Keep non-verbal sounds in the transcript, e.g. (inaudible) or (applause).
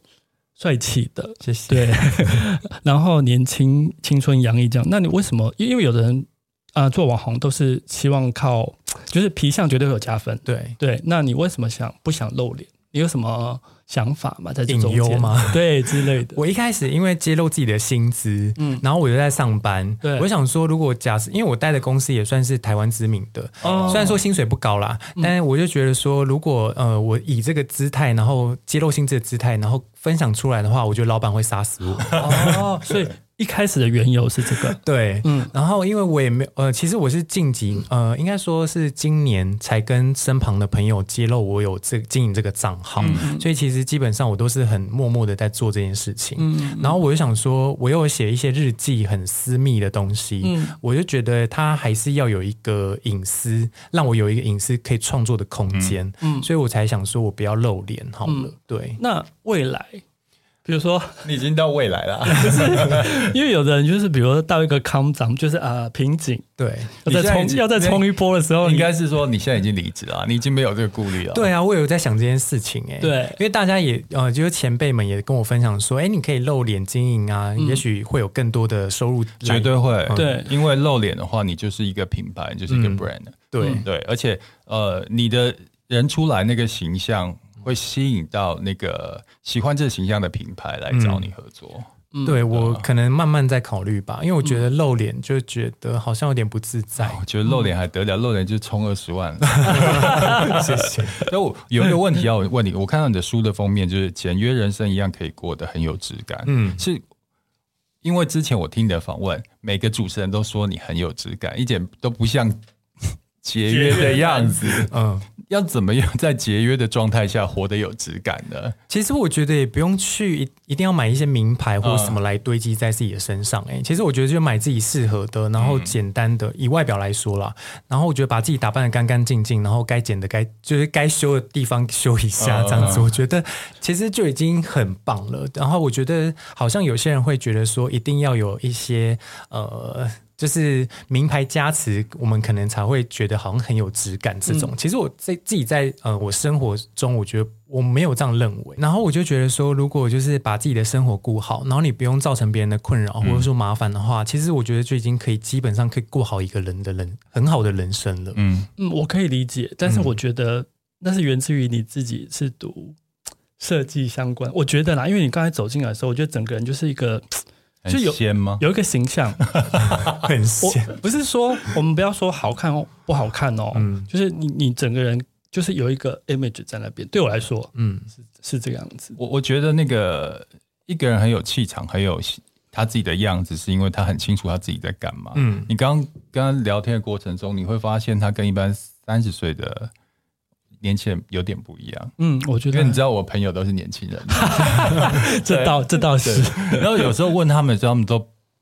帅气的，嗯谢谢。对， (laughs) 然后年轻、青春洋溢这样。那你为什么？因因为有的人啊、呃做网红都是希望靠，就是皮相绝对会有加分，对，对。那你为什么想不想露脸？你有什么想法吗？在这中隐忧间吗？对之类的。我一开始因为揭露自己的薪资，嗯嗯，然后我又在上班，对我想说，如果假设因为我待的公司也算是台湾知名的，哦嗯虽然说薪水不高啦，但是我就觉得说，如果呃我以这个姿态，然后揭露薪资的姿态，然后分享出来的话，我觉得老板会杀死我。哦， (laughs) 所以一开始的缘由是这个。对，嗯嗯，然后因为我也没有，呃，其实我是近几，呃，应该说是今年才跟身旁的朋友揭露我有这经营这个账号，所以其实基本上我都是很默默的在做这件事情。然后我就想说，我又写一些日记很私密的东西，我就觉得它还是要有一个隐私，让我有一个隐私可以创作的空间，所以我才想说我不要露脸好了，对。那未来，比如说。 (laughs) (laughs) 你已经到未来了。因为有的人就是，比如说到一个康涨，就是啊、瓶颈，对你要现再在冲已经要再冲一波的时候，应你该是说你现在已经离职了，你已经没有这个顾虑了。对啊，我有在想这件事情哎、对因为大家也呃，就是前辈们也跟我分享说，哎、你可以露脸经营啊，也许会有更多的收入来嗯绝对会，对因为露脸的话，你就是一个品牌，你就是一个 brand，、对对，而且呃，你的人出来那个形象会吸引到那个喜欢这个形象的品牌来找你合作。对嗯我可能慢慢在考虑吧，因为我觉得露脸就觉得好像有点不自 (laughs) 在。我觉得露脸还得了，露脸就充二十万了。谢谢。 (laughs) 所以我有一个问题要问你，我看到你的书的封面就是“简约人生一样可以过得很有质感”，嗯，是因为之前我听你的访问，每个主持人都说你很有质感，一点都不像节约的样子。嗯，要怎么样在节约的状态下活得有质感呢？其实我觉得也不用去一一定要买一些名牌或什么来堆积在自己的身上、欸。哎、其实我觉得就买自己适合的，然后简单的，以外表来说啦，然后我觉得把自己打扮的干干净净，然后该剪的该就是该修的地方修一下，这样子，我觉得其实就已经很棒了。然后我觉得好像有些人会觉得说，一定要有一些呃。就是名牌加持，我们可能才会觉得好像很有质感。这种、其实我在自己在呃我生活中，我觉得我没有这样认为。然后我就觉得说，如果就是把自己的生活顾好，然后你不用造成别人的困扰或者说麻烦的话，其实我觉得就已经可以基本上可以过好一个人的人很好的人生了。嗯，嗯，我可以理解，但是我觉得那是源自于你自己是读设计相关，我觉得啦，因为你刚才走进来的时候，我觉得整个人就是一个很就有鲜吗？有一个 (laughs) 形象，很羡我不是说我们不要说好看哦，不好看哦，嗯就是你你整个人就是有一个 image 在那边，对我来说嗯，是这个样子。我我觉得那个一个人很有气场，很有他自己的样子，是因为他很清楚他自己在干嘛。嗯你刚刚跟他聊天的过程中，你会发现他跟一般三十岁的年轻人有点不一样，嗯，我觉因得为你知道我朋友都是年轻人， (laughs) 这倒这倒是，然后有时候问他们的时候，他们都